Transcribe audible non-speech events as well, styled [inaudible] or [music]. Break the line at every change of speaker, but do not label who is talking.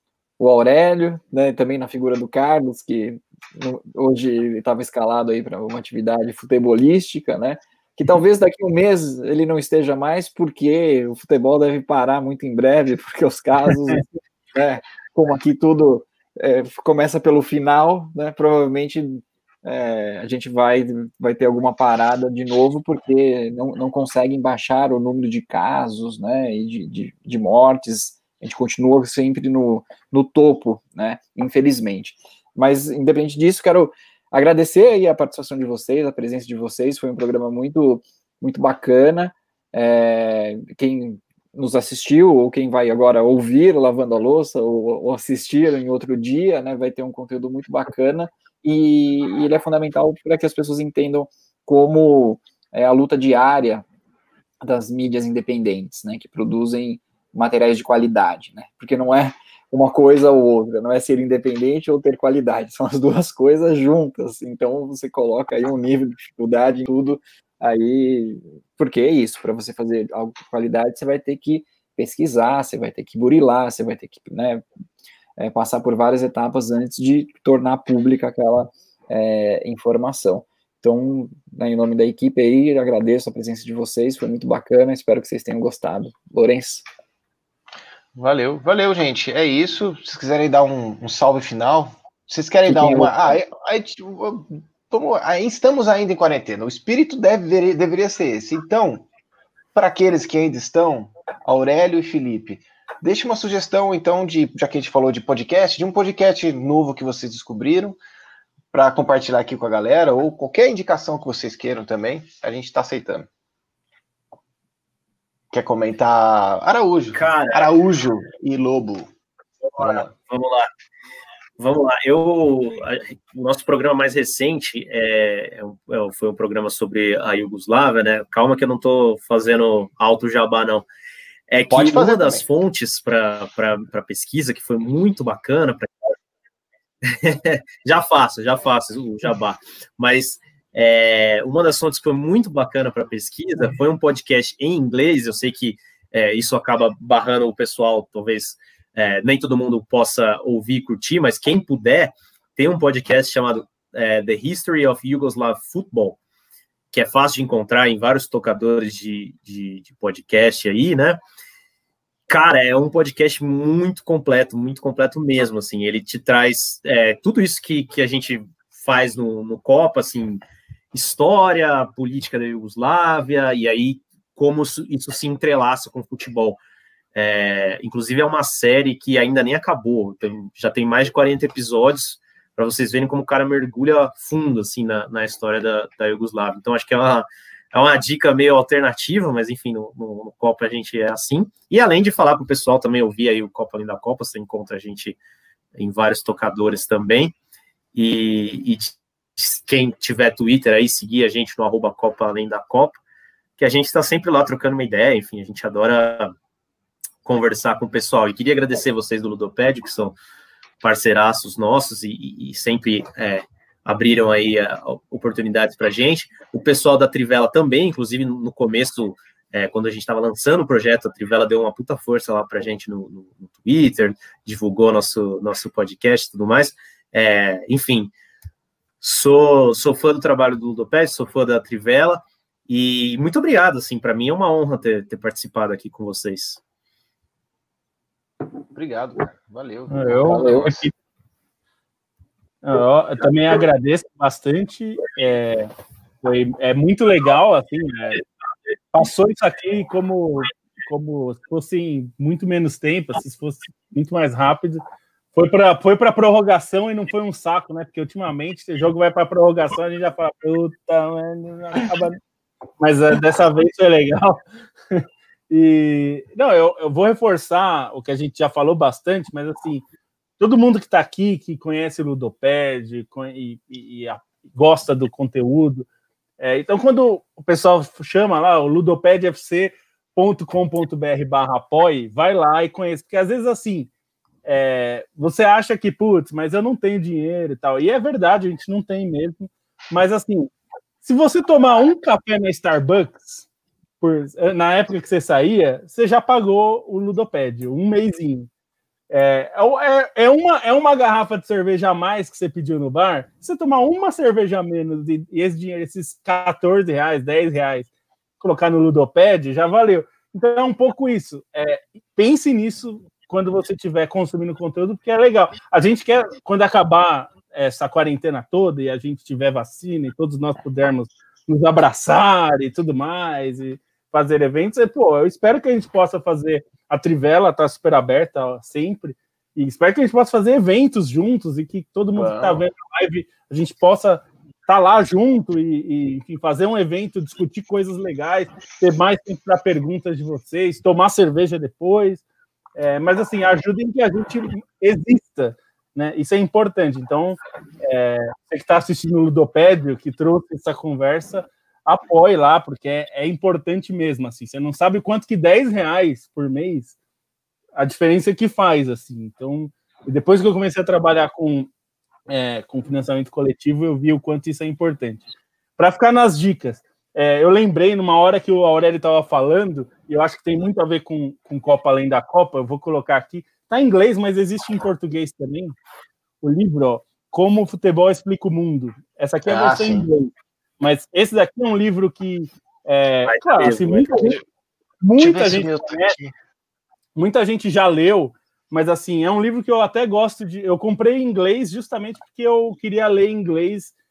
o Aurélio, né, também na figura do Carlos, que hoje estava escalado aí para uma atividade futebolística, né, que talvez daqui a um mês ele não esteja mais, porque o futebol deve parar muito em breve, [laughs] porque os casos, [laughs] né, como aqui tudo é, começa pelo final, né? Provavelmente é, a gente vai, vai ter alguma parada de novo, porque não, não conseguem baixar o número de casos, né? E de, de, de mortes. A gente continua sempre no, no topo, né? Infelizmente. Mas, independente disso, quero agradecer aí a participação de vocês, a presença de vocês. Foi um programa muito, muito bacana. É, quem nos assistiu ou quem vai agora ouvir lavando a louça ou, ou assistir em outro dia, né, vai ter um conteúdo muito bacana e, e ele é fundamental para que as pessoas entendam como é a luta diária das mídias independentes, né, que produzem materiais de qualidade, né, porque não é uma coisa ou outra, não é ser independente ou ter qualidade, são as duas coisas juntas. Então você coloca aí um nível de dificuldade em tudo Aí, porque é isso, para você fazer algo de qualidade, você vai ter que pesquisar, você vai ter que burilar, você vai ter que né, é, passar por várias etapas antes de tornar pública aquela é, informação. Então, né, em nome da equipe aí, agradeço a presença de vocês, foi muito bacana, espero que vocês tenham gostado. Lourenço.
Valeu, valeu, gente. É isso. Se vocês quiserem dar um, um salve final, vocês querem que dar uma. Ah, aí, aí, estamos ainda em quarentena. O espírito deve, deveria ser esse. Então, para aqueles que ainda estão, Aurélio e Felipe, deixe uma sugestão, então, de, já que a gente falou de podcast, de um podcast novo que vocês descobriram, para compartilhar aqui com a galera, ou qualquer indicação que vocês queiram também, a gente está aceitando. Quer comentar? Araújo.
Cara,
Araújo e Lobo.
Vamos lá. Vamos lá. Vamos lá, eu, o nosso programa mais recente é, é, é foi um programa sobre a Iugoslávia, né? Calma que eu não estou fazendo alto jabá, não. É que uma das também. fontes para pesquisa, que foi muito bacana, pra... [laughs] já faço, já faço o jabá, mas é, uma das fontes que foi muito bacana para pesquisa foi um podcast em inglês, eu sei que é, isso acaba barrando o pessoal, talvez é, nem todo mundo possa ouvir e curtir, mas quem puder, tem um podcast chamado é, The History of Yugoslav Football, que é fácil de encontrar em vários tocadores de, de, de podcast aí, né? Cara, é um podcast muito completo, muito completo mesmo, assim, ele te traz é, tudo isso que, que a gente faz no, no Copa, assim, história, política da Iugoslávia, e aí como isso se entrelaça com o futebol. É, inclusive, é uma série que ainda nem acabou, tem, já tem mais de 40 episódios, para vocês verem como o cara mergulha fundo assim na, na história da, da Yugoslávia. Então, acho que é uma, é uma dica meio alternativa, mas enfim, no, no, no Copa a gente é assim. E além de falar para o pessoal também ouvir aí o Copa Além da Copa, você encontra a gente em vários tocadores também. E, e quem tiver Twitter aí, seguir a gente no arroba Copa Além da Copa, que a gente está sempre lá trocando uma ideia, enfim, a gente adora conversar com o pessoal. E queria agradecer vocês do Ludopédio, que são parceiraços nossos e, e sempre é, abriram aí oportunidades para a gente. O pessoal da Trivela também, inclusive no começo, é, quando a gente estava lançando o projeto, a Trivela deu uma puta força lá para a gente no, no, no, Twitter, divulgou nosso, nosso podcast e tudo mais. É, enfim, sou, sou fã do trabalho do Ludopédio, sou fã da Trivela. E muito obrigado, assim, para mim é uma honra ter, ter participado aqui com vocês.
Obrigado, cara. Valeu.
Eu,
Valeu.
Eu, eu, também agradeço bastante. É, foi, é muito legal, assim, né? passou isso aqui como, como se fosse muito menos tempo, assim, se fosse muito mais rápido. Foi para foi a prorrogação e não foi um saco, né? Porque ultimamente o jogo vai para prorrogação, a gente já fala, puta, mano, acaba... mas uh, dessa vez foi legal. [laughs] E não, eu, eu vou reforçar o que a gente já falou bastante, mas assim, todo mundo que está aqui, que conhece o Ludoped e, e, e a, gosta do conteúdo. É, então, quando o pessoal chama lá o ludopedfc.com.br barra apoie, vai lá e conhece, porque às vezes assim, é, você acha que, putz, mas eu não tenho dinheiro e tal, e é verdade, a gente não tem mesmo, mas assim, se você tomar um café na Starbucks, por, na época que você saía, você já pagou o Ludopédio, um mêsinho. É, é, é, uma, é uma garrafa de cerveja a mais que você pediu no bar. Você tomar uma cerveja a menos e, e esse dinheiro, esses 14 reais, 10 reais, colocar no Ludoped, já valeu. Então é um pouco isso. É, pense nisso quando você estiver consumindo conteúdo, porque é legal. A gente quer, quando acabar essa quarentena toda e a gente tiver vacina e todos nós pudermos nos abraçar e tudo mais, e fazer eventos, e, pô, eu espero que a gente possa fazer. A Trivela está super aberta ó, sempre, e espero que a gente possa fazer eventos juntos e que todo mundo que está vendo a live, a gente possa estar tá lá junto e, e enfim, fazer um evento, discutir coisas legais, ter mais tempo para perguntas de vocês, tomar cerveja depois. É, mas assim, ajudem que a gente exista, né? Isso é importante. Então, é, você que está assistindo o Ludopédio, que trouxe essa conversa, apoie lá, porque é, é, importante mesmo. Assim, você não sabe quanto que 10 reais por mês a diferença que faz. assim. Então, depois que eu comecei a trabalhar com, é, com financiamento coletivo, eu vi o quanto isso é importante. Para ficar nas dicas, é, eu lembrei numa hora que o Aurélio estava falando, e eu acho que tem muito a ver com, com Copa Além da Copa, eu vou colocar aqui. Está em inglês, mas existe em português também. O livro, ó, Como o Futebol Explica o Mundo. Essa aqui é a ah, versão em inglês. Mas esse daqui é um livro que. É, claro, assim, muita gente, muita gente, conhece, muita gente já leu, mas assim, é um livro que eu até gosto de. Eu comprei em inglês justamente porque eu queria ler em inglês,